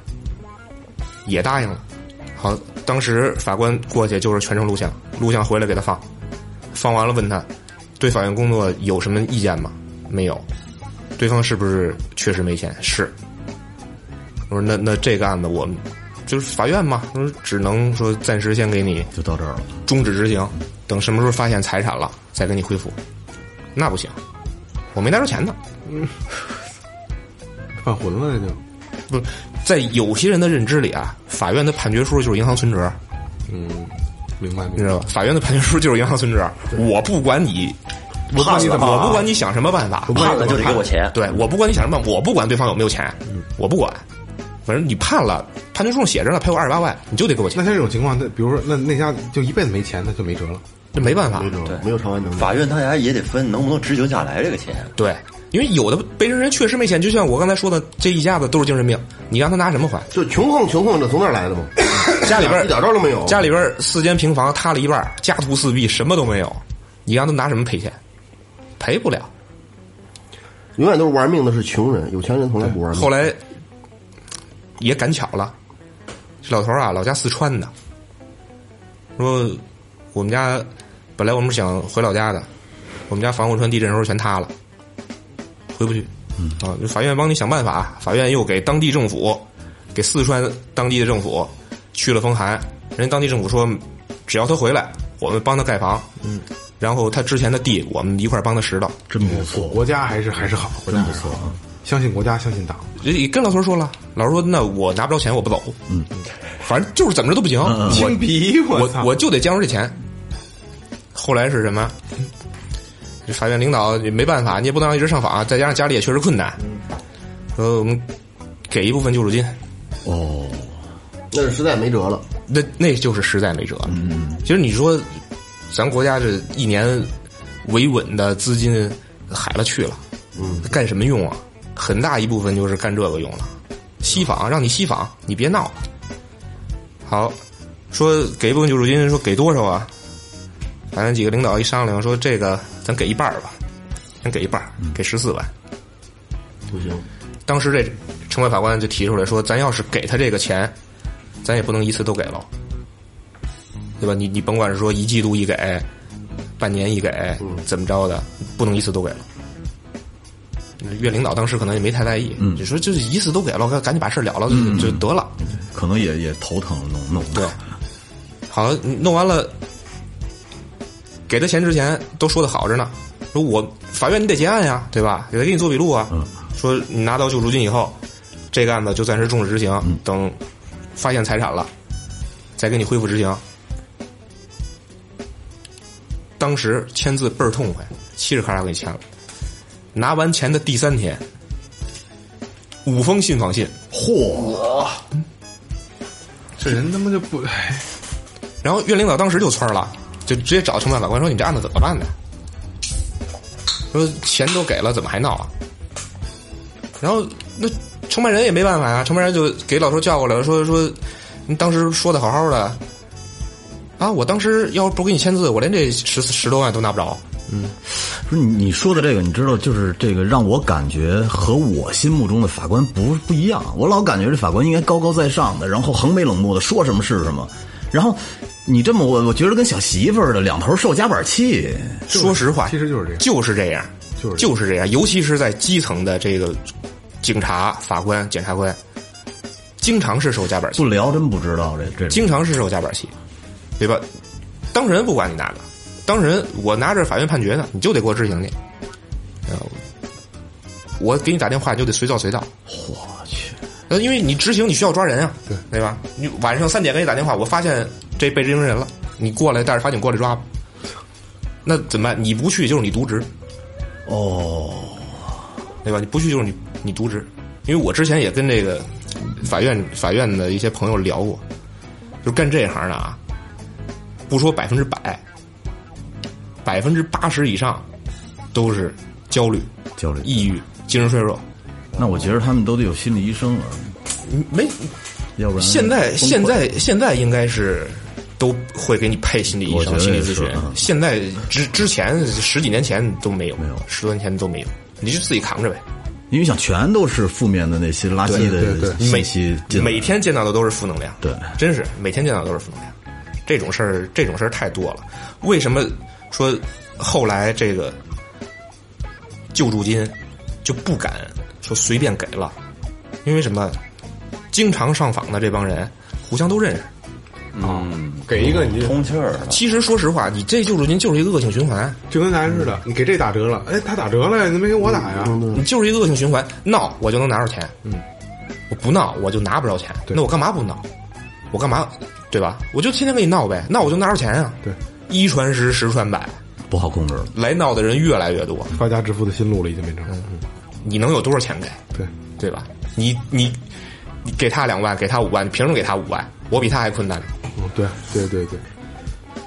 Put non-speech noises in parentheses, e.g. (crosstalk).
也答应了。好，当时法官过去就是全程录像，录像回来给他放，放完了问他对法院工作有什么意见吗？没有。对方是不是确实没钱？是。我说那那这个案子我们就是法院嘛，我说只能说暂时先给你就到这儿了。终止执行，等什么时候发现财产了再给你恢复。那不行，我没拿着钱呢。犯浑了那就。不是，在有些人的认知里啊，法院的判决书就是银行存折，明白你明知白。道吧？法院的判决书就是银行存折。我不管你，我不管你怎么，我不管你想什么办法，我判了就得给我钱。对，我不管你想什么办法，我不管对方有没有钱，我不管，反正你判了，判决书上写着了，赔我二十八万，你就得给我那钱，像这种情况，那比如说那那家就一辈子没钱，那就没辙了。这没办法。没有偿还能力。法院他还也得分能不能执行下来这个钱。对，因为有的被人人确实没钱，就像我刚才说的，这一家子都是精神病，你让他拿什么还？就穷横穷横，这从那儿来的 (coughs) 吗？家里边儿一点招都没有。家里边儿四间平房塌了一半儿，家徒四壁，什么都没有，你让他拿什么赔钱？赔不了。永远都是玩命的是穷人，有钱人从来不玩命。后来也赶巧了，这老头儿啊，老家四川的，说我们家本来我们是想回老家的，我们家防护川地震时候全塌了，回不去。啊，法院帮你想办法，啊法院又给当地政府，给四川当地的政府去了封函，人家当地政府说，只要他回来，我们帮他盖房。嗯，然后他之前的地，我们一块儿帮他拾掇。真不错，国家还是还是好，国家不错啊！相信国家，相信党。也跟老头说了，老头说那我拿不着钱，我不走。嗯，反正就是怎么着都不行，青皮，我操！我我就得交出这钱。后来是什么？这法院领导也没办法，你也不能让一直上访，再加上家里也确实困难，呃，我们给一部分救助金，哦，那是实在没辙了，那那就是实在没辙。其实你说，咱国家这一年维稳的资金海了去了，嗯，干什么用啊？很大一部分就是干这个用了。吸访，让你吸访，你别闹了。好，说给一部分救助金，说给多少啊？反正几个领导一商量，说这个咱给一半儿吧，先给一半儿，给十四万。不行。当时这城管法官就提出来说，咱要是给他这个钱，咱也不能一次都给了，对吧？你你甭管是说一季度一给，半年一给，怎么着的，不能一次都给了。岳领导当时可能也没太在意，就说就是一次都给了，赶紧把事儿了了就,、就得了。可能也也头疼，弄弄对，好，弄完了，给他钱之前都说的好着呢，说我法院你得结案呀，对吧？得给你做笔录啊。说你拿到救助金以后，这个案子就暂时终止执行，等发现财产了，再给你恢复执行。当时签字倍儿痛快，嘁哩喀喳给签了。拿完钱的第三天，五封信访信，这人他妈就不，哎，然后岳领导当时就窜了，就直接找城管法官说：“你这案子怎么办呢？说钱都给了，怎么还闹啊？”然后那承办人也没办法呀、啊承办人就给老头叫过来了，说说你当时说的好好的啊，我当时要不给你签字，我连这十十多万都拿不着。不是你你说的这个，你知道，就是这个让我感觉和我心目中的法官不不一样。我老感觉这法官应该高高在上的，然后横眉冷目的，说什么是什么。然后你这么我我觉得跟小媳妇儿的两头受夹板气。说实话，其实就是这样就是这样，就是这样就是这样，尤其是在基层的这个警察、法官、检察官，经常是受夹板气不。聊真不知道这这经常是受夹板气，对吧？当事人不管你哪个，当事人我拿着法院判决呢，你就得给我执行去。呃我给你打电话，你就得随叫随到。我去，呃，因为你执行，你需要抓人啊，对对吧？你晚上三点给你打电话，我发现这被执行人了，你过来带着法警过来抓吧。那怎么办？你不去就是你渎职，哦，对吧？你不去就是你你渎职，因为我之前也跟这个法院法院的一些朋友聊过，就干这行的啊，不说百分之百，百分之八十以上都是焦虑、焦虑抑郁、精神衰弱。那我觉得他们都得有心理医生了，啊没，要不然现在崩溃现在现在应该是都会给你配心理医我觉生、得心理也咨是询嗯。现在之之前十几年前都没有，没有十多年前都没有，你就自己扛着呗。因为想全都是负面的那些垃圾的每信息进来每天见到的都是负能量，对真是每天见到的都是负能量。这种事儿，这种事儿太多了。为什么说后来这个救助金就不敢说随便给了？因为什么？经常上访的这帮人互相都认识。给一个你就通气儿了。其实说实话，你这救助金就是一个恶性循环，啊就跟咱似的，你给这打折了，哎，他打折了，你没给我打呀？嗯你就是一个恶性循环。闹我就能拿着钱，嗯，我不闹我就拿不着钱，那我干嘛不闹？我干嘛对吧？我就天天跟你闹呗，闹我就拿着钱啊。对，一传十，十传百，不好控制了。来闹的人越来越嗯多，发家致富的新路了，已经变成。嗯，你能有多少钱给？对，对吧？你你你给他两万，给他五万，你凭什么给他五万？我比他还困难呢。嗯，对，对对对，